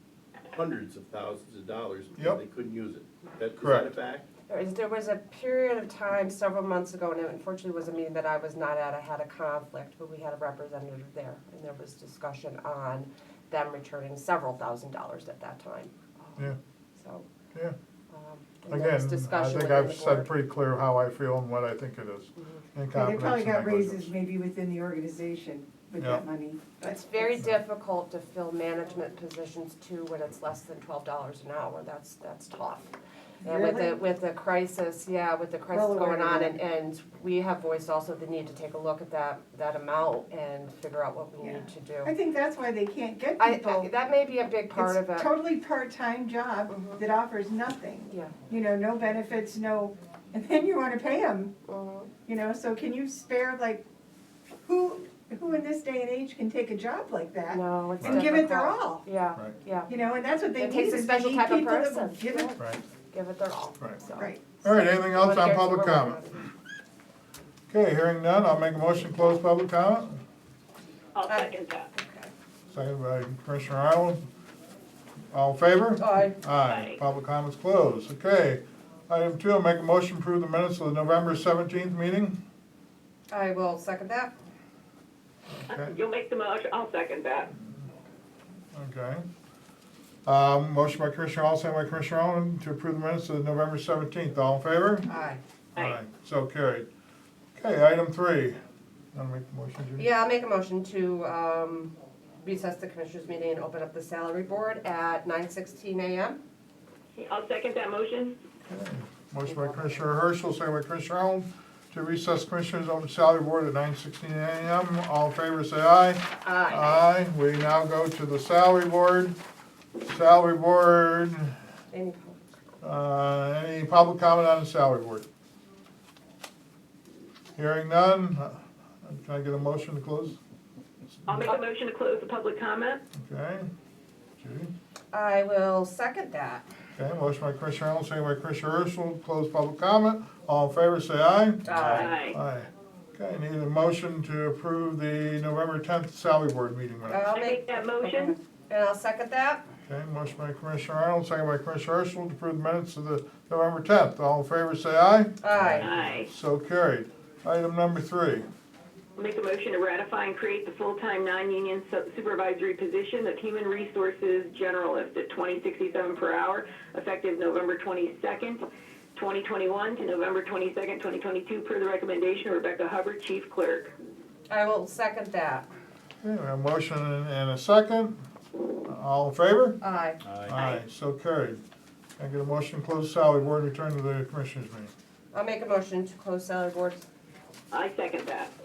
hundreds of thousands of dollars because Yep. they couldn't use it. That, is that a Correct. fact? There is, there was a period of time several months ago, and it unfortunately was a meeting that I was not at, I had a conflict, but we had a representative there, and there was discussion on them returning several thousand dollars at that time. Um, Yeah. So, yeah. um, and there Again, was I discussion think within I've the said board. Mm-hmm. pretty clear how I feel and what I think it is. In They confidence probably and got negligence. raises maybe within the organization with Yeah. that money. but It's very difficult to fill management positions too when it's less than twelve dollars an hour, that's, that's tough. And with the, Really? with the crisis, yeah, with the crisis Well aware going on, of and, and we have voiced also the need to take a look at that, that amount and figure out what we Yeah. need to do. I think that's why they can't get I, people. I- that may be a big part of It's it, Totally part-time job Mhm. that offers nothing, yeah. you know, no benefits, no, and then you wanna pay them, Mhm. you know, so can you spare like, who, who in this day and age can take a job like that? No, it's And give it their difficult. all, Yeah, Right. yeah, you know, and that's what they It need, takes a is they special need type of people that will person. give it, Right, give it their all, Right. so. right, all right, anything else But on there's public a will about comment? it. Okay, hearing none, I'll make a motion to close public comment. I'll second that. Second by Commissioner Arnold. All in favor? Aye. Aye, public comment's closed, okay. Item two, I'll make a motion to approve the minutes of the November seventeenth meeting. I will second that. Okay, You'll make the motion, I'll second that. okay. Um, motion by Commissioner Hall, second by Commissioner Arnold to approve the minutes of the November seventeenth, all in favor? Aye. Aye. So carried. Okay, item three. Wanna make the motion, Judy? Yeah, I'll make a motion to um, recess the commissioners' meeting and open up the salary board at nine sixteen AM. I'll second that motion. Okay. Motion by Commissioner Herschel, second by Commissioner Arnold, to recess Commissioners Open Salary Board at nine sixteen AM. All in favor, say aye. Aye. Aye. We now go to the salary board. Salary board, Any- uh, any public comment on the salary board? Hearing none, uh, can I get a motion to close? I'll make a motion to close the public comment. Okay, Judy? I will second that. Okay, motion by Commissioner Arnold, second by Commissioner Herschel, close public comment. All in favor, say aye. Aye. Aye. Okay, need a motion to approve the November tenth salary board meeting minutes. I'll I make make, that motion. and I'll second that. Okay, motion by Commissioner Arnold, second by Commissioner Herschel to approve the minutes of the November tenth. All in favor, say aye. Aye. Aye. So carried. Item number three. I'll Make a motion to ratify and create the full-time, non-union su- supervisory position of human resources generalist at twenty sixty-seven per hour, effective November twenty-second, twenty twenty-one to November twenty-second, twenty twenty-two, per the recommendation of Rebecca Hubbard, chief clerk. I will second that. Okay, we have a motion and a second. All in favor? Aye. Aye. So carried. Can I get a motion to close salary board and return to the commissioners meeting? I'll make a motion to close salary board. I second that.